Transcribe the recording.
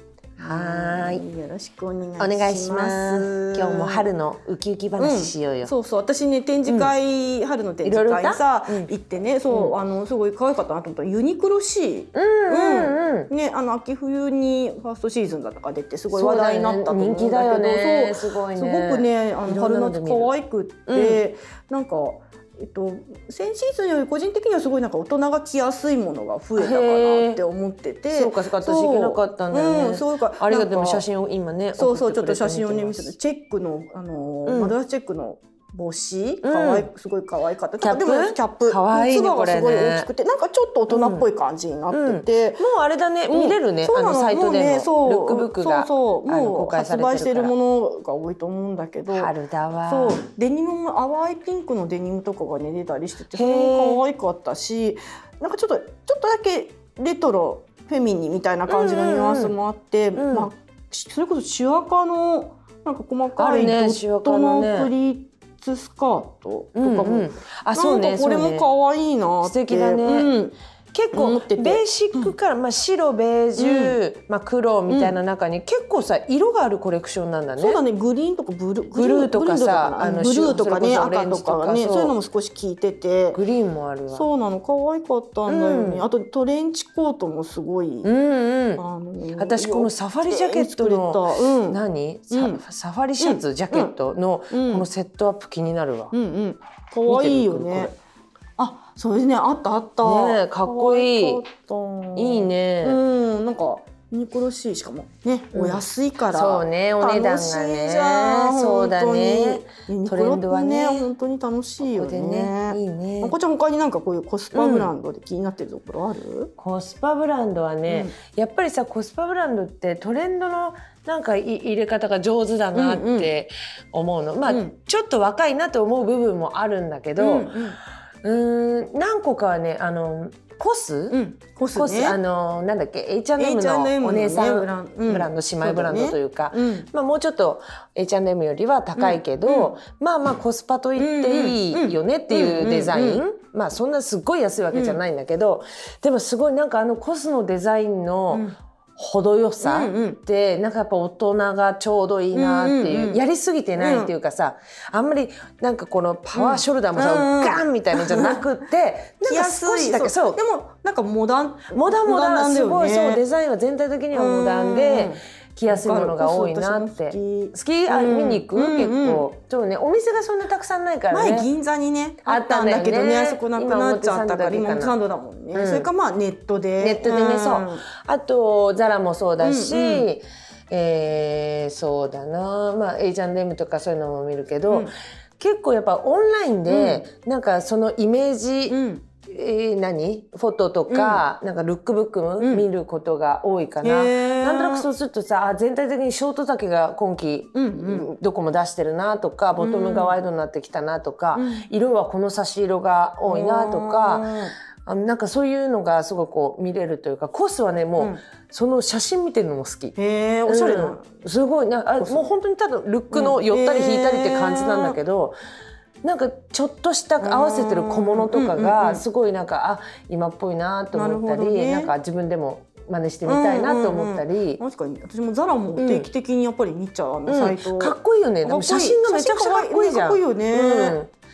はーいよろしくお願いしおます。願いします今日も春のウキウキ話しようよ、そうそう、私ね展示会、春の展示会にさ、いろいろ歌行ってね、そう、あのすごい可愛かったなと思ったユニクロ C。うんうんうんね、あの秋冬にファーストシーズンだとか出てすごいそう話だ題よねになったと思うんだけ人ど気だよねそうすごいねすごくねあいろのん春なの夏で見る可愛くって、なんか、えっと、先シーズンより個人的にはすごいなんか大人が着やすいものが増えたかなって思っててそうかそうか私行けなかったんだよね、うん、すごいかありがとなうんか写真を今ねそうそうち送ょってとくれて写真をね見せますてチェックのあのー、うんマドラスチェックの帽子可愛いすごい可愛かったキャップでもキャップ可愛いねつばがすごいこれね大きくてなんかちょっと大人っぽい感じになってて、もうあれだね見れるね、そうあなのサイトでもうねそうルックブックがそうそうあのも公う開さ発れてるから売してるものが多いと思うんだけど春だわそうデニムも淡いピンクのデニムとかがね出たりしててへーそれも可愛かったしなんかちょっとちょっとだけレトロフェミニンみたいな感じのニュアンスもあって、んうんうんまあ、しそれこそシワカのなんか細かあるいドねシワッカトののねプリーツスカートとかうんも、うん、あそうなねんかこれそうねも可愛いなって素敵だねうん結構、思っててベーシックから、まあ、白ベージュ、まあ、黒みたいな中に、結構さ色があるコレクションなんだね。そうだね、グリーンとかブルー、ブルーとかさグリーンあのブルーとかね、白それこそ赤とかはオレンジね、とかそうそういうのも少し効いてて。グリーンもあるわ。そうなの、可愛かったんだよね。うんあとトレンチコートもすごい。うんうん。あの私このサファリジャケットの、よく作れたうん、何サ,、うんサファリシャツ、うんジャケットの、うんこのセットアップ気になるわ。うんうん、可愛いよ見てるこねれ。あ、そうですね、あったあった。ねえかっこいい可愛かったいい。ね、うん、なんか。ユニクロ C しかもね、うんお安いからそうねお値段楽しがいねじゃんそうだね本当にユニトクレロンってドはねね本当に楽しいこよこでねねいいねあこちゃん他になんかこういうコスパブランドで気になってるところある、コスパブランドはね、やっぱりさコスパブランドってトレンドのなんかい入れ方が上手だなって思うの、まあ、うんちょっと若いなと思う部分もあるんだけど、うーん、何個かはねあのコス、うん、コスねコスあのなんだっけ H&M のお姉さんブランド、うん姉妹ブランドというか。そうだねまあ、もうちょっと H&M よりは高いけど、まあまあコスパと言っていいよねっていうデザイうんうんンまあそんなすっごい安いわけじゃないんだけど、でもすごいなんかあのコスのデザインうのん程よさうんうんってなんかやっぱ大人がちょうどいいなっていう、うんうんうんやりすぎてないっていうかさあんまりなんかこのパワーショルダーもさ、うんうんガンみたいなのじゃなくて、 着なやんかす少いしだけそうでもなんかモダンモダンモダン、だすよごいねそうデザインは全体的にはモダンでうん着やすいものが多いなっわかてる私も好好きあうん見に行くうん結構そうねお店がそんなたくさんないから前ね銀座にねああっったたんんだよだねけどねあそこなくなっちゃったから今今表表参参道道だもんね、うんそれかまあネットでネットでねそうあとザラもそうだしうんうえーそうだなまあ H&M とかそういうのも見るけうどん結構やっぱオンラインでなんかそのイメージうん、うんえー何フォトとか、なんかルックブックもん見ることが多いかな、へーなんとなくそうするとさあ全体的にショート丈が今季、うんどこも出してるなとかボトムがワイドになってきたなとか、うん色はこの差し色が多いなとか、あなんかそういうのがすごくこう見れるというかコースはねもう、うんその写真見てるのも好き。へえおしゃれな、うんすごいなんかあもう本当にただルックのうん寄ったり引いたりって感じなんだけど、なんかちょっとした合わせてる小物とかうんうんうんうがんすごいなんかあ今っぽいなと思ったなるほりどな,、ねんか自分でも真似してみたいなと思ったり、確かに私もザラも定期的にやっぱり見ちゃう、あうのんサイト、かっこいいよねでも写真がめちゃくちゃかっこいいじゃん。かっこいいよねうん